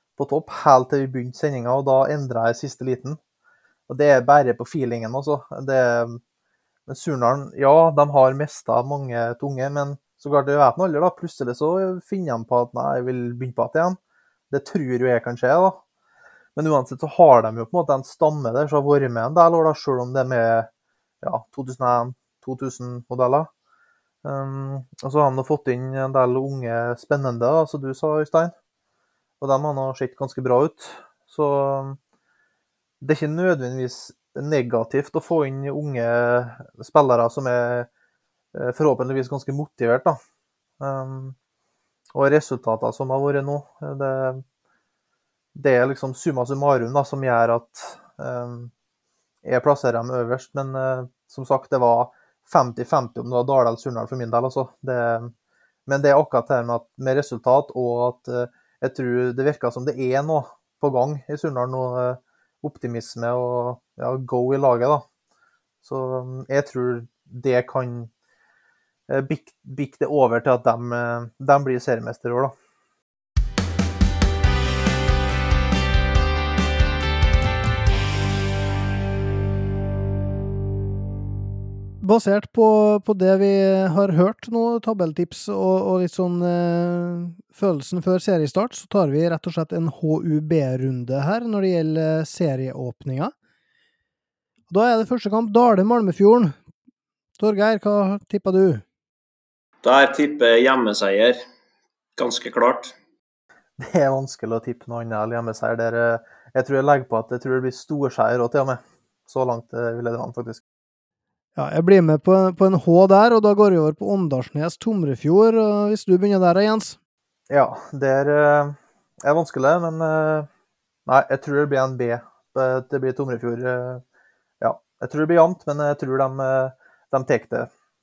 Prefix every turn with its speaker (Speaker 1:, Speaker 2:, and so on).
Speaker 1: på, topp helt til vi begynte sendinga, og da endra jeg siste liten. Og det er bare på feelingen, altså. Men Surnadalen, ja, de har mista mange tunge, men så klart, du vet nå aldri, da. Plutselig så finner de på at nei, jeg vil begynne på igjen. Det tror jo jeg kan skje, da. Men uansett så har de jo på en måte en stamme der som har vært med en del år, da, selv om det er med ja, 2001-2000-modeller. Um, og så har de fått inn en del unge spennende, da, som du sa, Øystein. Og de har nå sett ganske bra ut. Så um, det er ikke nødvendigvis negativt å få inn unge spillere som er eh, forhåpentligvis ganske motivert. da. Um, og resultatene som har vært nå, det, det er liksom summa summarum da, som gjør at um, jeg plasserer dem øverst. Men uh, som sagt, det var 50-50 om det var Dardal Surnadal for min del. Altså. Det, men det er akkurat det med, med resultat og at uh, jeg tror det virker som det er noe på gang i Surnadal. Noe uh, optimisme og ja, go i laget. da. Så um, jeg tror det kan bikke det over til at de, de blir seriemester i år, da.
Speaker 2: Basert på, på, det vi har hørt nå, tabelltips og, og litt sånn eh, følelsen før seriestart, så tar vi rett og slett en HUB-runde her når det gjelder serieåpninga. Da er det første kamp Dale-Malmefjorden. Torgeir, hva tipper du?
Speaker 3: Der tipper jeg hjemmeseier. Ganske klart.
Speaker 1: Det er vanskelig å tippe noe annet enn hjemmeseier. Der, eh, jeg tror jeg legger på at jeg tror det blir storseier òg, til og med. Så langt eh, vil jeg dra, faktisk.
Speaker 2: Ja, jeg blir med på, på, en H der, og da går jeg over på Åndalsnes Tomrefjord. Hvis du begynner der, Jens?
Speaker 1: Ja, det er, eh, er, vanskelig, men Nei, jeg tror det blir en B. Det blir Tomrefjord. Ja, jeg tror det blir jevnt, men jeg tror de, de tar det.